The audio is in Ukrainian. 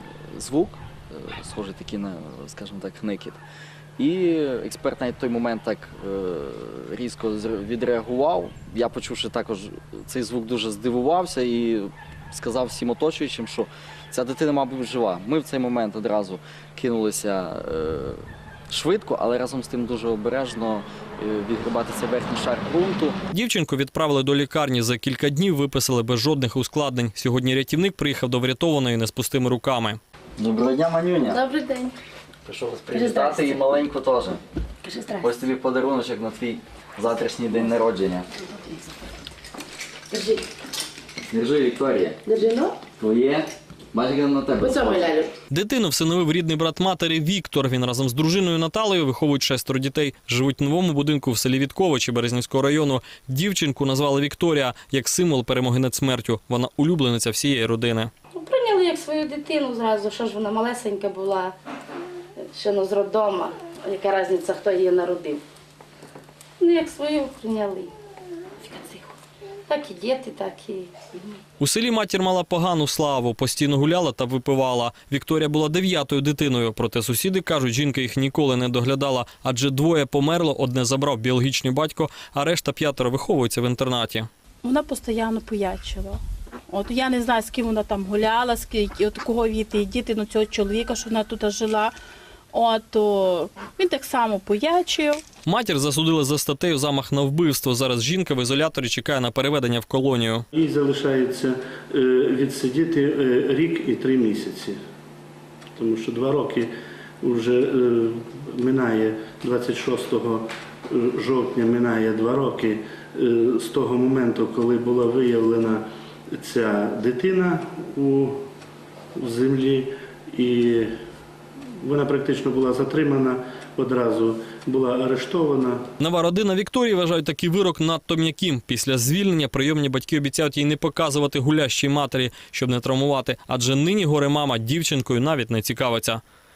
звук, схожий такий на, скажімо так, хникіт. І експерт в той момент так е, різко відреагував. Я почувши також цей звук, дуже здивувався і сказав всім оточуючим, що ця дитина, мабуть, жива. Ми в цей момент одразу кинулися е, швидко, але разом з тим дуже обережно е, відгрібатися верхній шар ґрунту. Дівчинку відправили до лікарні. За кілька днів виписали без жодних ускладнень. Сьогодні рятівник приїхав до врятованої не з пустими руками. Доброго дня, Манюня. Добрий день. Прийшов вас привітати і маленьку теж. Ось тобі подаруночок на твій завтрашній день народження. Держи. Держи, Вікторія. Держи, ну. Твоє. На тебе. Дитину всиновив рідний брат матері Віктор. Він разом з дружиною Наталею виховують шестеро дітей. Живуть в новому будинку в селі Вітковичі Березнівського району. Дівчинку назвали Вікторія як символ перемоги над смертю. Вона улюблениця всієї родини. Як свою дитину зразу, що ж вона малесенька була, ще ну, з роддома. Яка різниця, хто її народив. Ну, як свою прийняли. Так і діти, так і. У селі матір мала погану славу, постійно гуляла та випивала. Вікторія була дев'ятою дитиною. Проте сусіди кажуть, жінка їх ніколи не доглядала, адже двоє померло, одне забрав біологічний батько, а решта п'ятеро виховуються в інтернаті. Вона постійно поячила. От я не знаю, з ким вона там гуляла, скільки, от кого віти діти, ну цього чоловіка, що вона тут жила. От о, він так само поячив. Матір засудили за статтею замах на вбивство. Зараз жінка в ізоляторі чекає на переведення в колонію. Їй залишається е, відсидіти е, рік і три місяці, тому що два роки вже е, минає 26 жовтня минає два роки е, з того моменту, коли була виявлена ця дитина у землі, і вона практично була затримана одразу, була арештована. Нова родина Вікторії вважають такий вирок надто м'яким. Після звільнення прийомні батьки обіцяють їй не показувати гулящій матері, щоб не травмувати. Адже нині горе мама дівчинкою навіть не цікавиться.